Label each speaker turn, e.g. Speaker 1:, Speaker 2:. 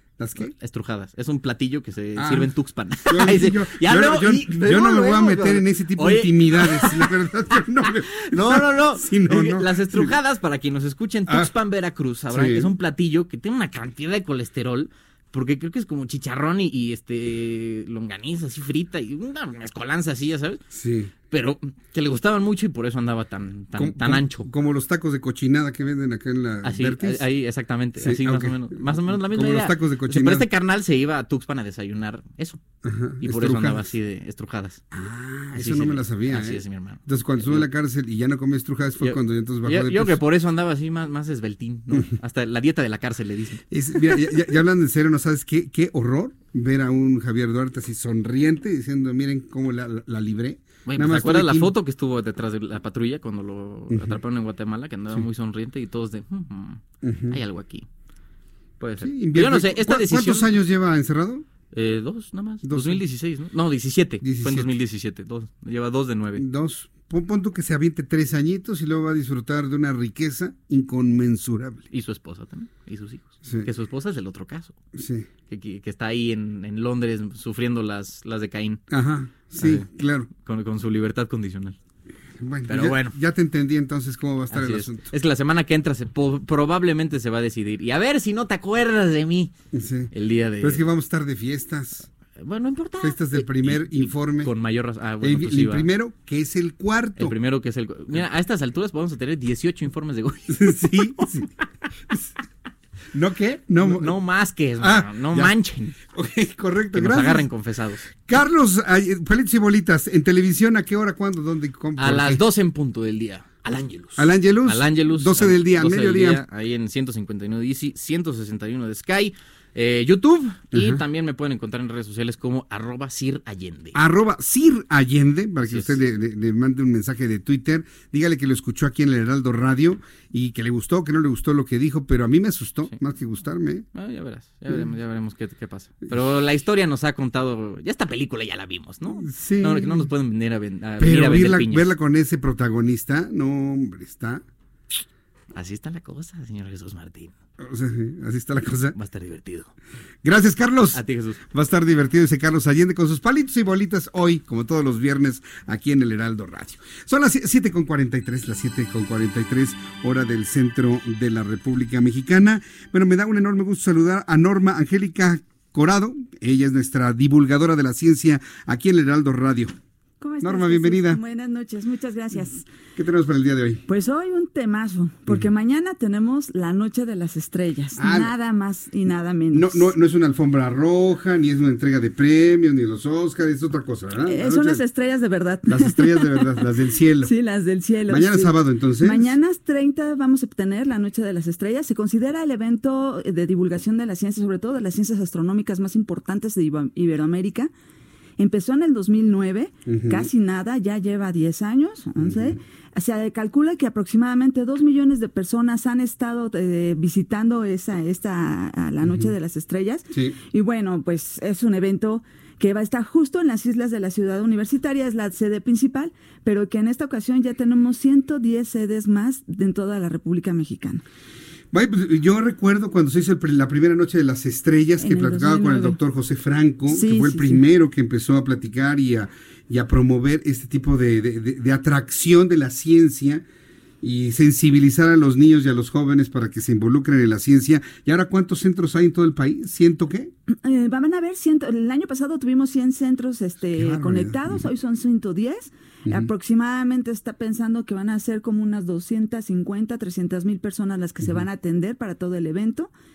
Speaker 1: ¿Las qué?
Speaker 2: Estrujadas. Es un platillo que se
Speaker 1: Ah.
Speaker 2: sirve en Tuxpan.
Speaker 1: Yo,
Speaker 2: Ahí se-
Speaker 1: yo-
Speaker 2: ya
Speaker 1: yo-
Speaker 2: luego-
Speaker 1: yo-
Speaker 2: y
Speaker 1: yo
Speaker 2: luego,
Speaker 1: no me voy a
Speaker 2: luego,
Speaker 1: meter en ese tipo
Speaker 2: Oye,
Speaker 1: de intimidades. La verdad, yo no me-
Speaker 2: No, no, no.
Speaker 1: Sí, no, no.
Speaker 2: Las estrujadas, para quien nos escuche en
Speaker 1: Ah.
Speaker 2: Tuxpan, Veracruz, sabrán
Speaker 1: Sí.
Speaker 2: que es un platillo que tiene una cantidad de colesterol. Porque creo que es como chicharrón y, y, este longaniza así frita y una mezcolanza así, ya sabes.
Speaker 1: Sí.
Speaker 2: Pero que le gustaban mucho y por eso andaba tan, tan,
Speaker 1: Como-
Speaker 2: tan
Speaker 1: como-
Speaker 2: ancho.
Speaker 1: Como los tacos de cochinada que venden acá en la
Speaker 2: Así,
Speaker 1: Vertis.
Speaker 2: ahí, exactamente,
Speaker 1: Sí,
Speaker 2: así más o menos. Más o menos la misma
Speaker 1: Como los
Speaker 2: idea.
Speaker 1: tacos de.
Speaker 2: Pero este carnal se iba a Tuxpan a desayunar eso.
Speaker 1: Ajá,
Speaker 2: y por eso andaba así de estrujadas.
Speaker 1: Ah,
Speaker 2: Así
Speaker 1: eso no me
Speaker 2: le-
Speaker 1: la sabía.
Speaker 2: Así
Speaker 1: ¿eh?
Speaker 2: es, mi hermano.
Speaker 1: Entonces, cuando estuvo en la cárcel y ya no comía estrujadas, fue
Speaker 2: Yo-
Speaker 1: cuando ya entonces bajó
Speaker 2: Yo,
Speaker 1: de
Speaker 2: yo
Speaker 1: peso.
Speaker 2: que por eso andaba así más, más esbeltín, ¿no? Hasta la dieta de la cárcel le dicen.
Speaker 1: Es- mira, ya, ya- ya hablando en serio, ¿no sabes qué, qué horror ver a un Javier Duarte así sonriente diciendo, miren cómo la, la- la libré?
Speaker 2: Güey, ¿te acuerdas la foto que estuvo detrás de la patrulla cuando lo atraparon en Guatemala? Que andaba
Speaker 1: Sí.
Speaker 2: muy sonriente y todos de, "Mm, mm, hay algo aquí. Puede ser.
Speaker 1: Invierte-
Speaker 2: Yo no sé, esta
Speaker 1: ¿Cu-
Speaker 2: decisión...
Speaker 1: ¿Cuántos años lleva encerrado?
Speaker 2: Eh, dos, nada más.
Speaker 1: Dos.
Speaker 2: 2016, ¿no? No, 17. Fue
Speaker 1: 17.
Speaker 2: en 2017. Dos. Lleva dos de nueve.
Speaker 1: Dos. Pon, que se aviente tres añitos y luego va a disfrutar de una riqueza inconmensurable.
Speaker 2: Y su esposa también. Y sus hijos.
Speaker 1: Sí.
Speaker 2: Que su esposa es el otro caso.
Speaker 1: Sí.
Speaker 2: Que, que- que está ahí en, en Londres sufriendo las, las de Caín.
Speaker 1: Ajá, sí,
Speaker 2: Así,
Speaker 1: claro.
Speaker 2: Con, con su libertad condicional.
Speaker 1: Bueno,
Speaker 2: Pero
Speaker 1: ya,
Speaker 2: bueno.
Speaker 1: Ya te entendí entonces cómo va a estar el
Speaker 2: es.
Speaker 1: asunto.
Speaker 2: Es que la semana que entra se, po- probablemente se va a decidir. Y a ver si no te acuerdas de mí.
Speaker 1: Sí.
Speaker 2: El día de...
Speaker 1: Pero es que vamos a estar de fiestas.
Speaker 2: Bueno, no importa.
Speaker 1: Fiestas del primer informe.
Speaker 2: Con mayor razón. Ah, bueno,
Speaker 1: el,
Speaker 2: pues
Speaker 1: el primero, que es el cuarto.
Speaker 2: El primero que es el... Mira, a estas alturas podemos tener 18 informes de Goy.
Speaker 1: sí, sí. ¿No qué? No,
Speaker 2: No, no más que...
Speaker 1: Ah,
Speaker 2: no
Speaker 1: ya.
Speaker 2: manchen.
Speaker 1: Ok, correcto,
Speaker 2: Que nos
Speaker 1: gracias.
Speaker 2: agarren confesados.
Speaker 1: Carlos, palitos y bolitas, ¿en televisión a qué hora, cuándo, dónde? cómo,
Speaker 2: A las
Speaker 1: qué?
Speaker 2: 12 en punto del día. Al Ángelus.
Speaker 1: Al Ángelus.
Speaker 2: Al Ángelus.
Speaker 1: 12 del día,
Speaker 2: 12 del
Speaker 1: mediodía.
Speaker 2: día, ahí en 159 de Easy, 161 de Sky, eh, YouTube. Y también me pueden encontrar en redes sociales como arroba Sir Allende.
Speaker 1: Arroba Sir Allende, para que usted le, le- le mande un mensaje de Twitter, dígale que lo escuchó aquí en el Heraldo Radio y que le gustó, que no le gustó lo que dijo, pero a mí me asustó, más que gustarme. ¿eh?
Speaker 2: Ah, ya verás, ya veremos, ya veremos qué, qué pasa. Pero la historia nos ha contado, ya esta película ya la vimos, ¿no?
Speaker 1: Sí.
Speaker 2: No, no nos pueden venir a, ven- a venir a
Speaker 1: Pero
Speaker 2: vender
Speaker 1: verla, verla con ese protagonista, no, hombre, está.
Speaker 2: Así está la cosa, señor Jesús Martín.
Speaker 1: sí, así está la cosa.
Speaker 2: Va a estar divertido.
Speaker 1: Gracias, Carlos.
Speaker 2: A ti, Jesús.
Speaker 1: Va a estar divertido ese Carlos Allende con sus palitos y bolitas hoy, como todos los viernes, aquí en el Heraldo Radio. Son las 7 con 43, las 7 con 43, hora del centro de la República Mexicana. Bueno, me da un enorme gusto saludar a Norma Angélica Corado. Ella es nuestra divulgadora de la ciencia aquí en el Heraldo Radio.
Speaker 3: ¿Cómo estás,
Speaker 1: Norma, bienvenida.
Speaker 3: Buenas noches, muchas gracias.
Speaker 1: ¿Qué tenemos para el día de hoy?
Speaker 3: Pues hoy un temazo, porque mañana tenemos la Noche de las Estrellas,
Speaker 1: Ah,
Speaker 3: nada más y nada
Speaker 1: No,
Speaker 3: menos.
Speaker 1: no, no es una alfombra roja, ni es una entrega de premios, ni los Oscars, es otra cosa, ¿verdad?
Speaker 3: Eh,
Speaker 1: La
Speaker 3: son
Speaker 1: noche-
Speaker 3: las estrellas de verdad.
Speaker 1: Las estrellas de verdad, las del cielo.
Speaker 3: Sí, las del cielo.
Speaker 1: Mañana
Speaker 3: sí.
Speaker 1: sábado, entonces.
Speaker 3: Mañana es 30 vamos a obtener la Noche de las Estrellas. Se considera el evento de divulgación de la ciencia, sobre todo de las ciencias astronómicas más importantes de Iberoamérica. Empezó en el 2009,
Speaker 4: Ujú.
Speaker 3: casi nada, ya lleva 10 años, 11. Se calcula que aproximadamente 2 millones de personas han estado eh, visitando esa, esta, a la Noche de las Estrellas.
Speaker 4: Sí.
Speaker 3: Y bueno, pues es un evento que va a estar justo en las islas de la ciudad universitaria, es la sede principal, pero que en esta ocasión ya tenemos 110 sedes más en toda la República Mexicana.
Speaker 1: Pues, yo recuerdo cuando se hizo el la primera noche de las estrellas
Speaker 3: En
Speaker 1: que platicaba con el
Speaker 3: 2009.
Speaker 1: doctor José Franco,
Speaker 3: Sí,
Speaker 1: que fue el primero que empezó a platicar y a, y a promover este tipo de, de- de- de atracción de la ciencia y sensibilizar a los niños y a los jóvenes para que se involucren en la ciencia. ¿Y ahora cuántos centros hay en todo el país? ¿Ciento qué?
Speaker 3: Eh, van a haber ciento, el año pasado tuvimos 100 centros este, conectados, hoy son 110. Aproximadamente está pensando que van a ser como unas 250, 300 mil personas las que se van a atender para todo el evento.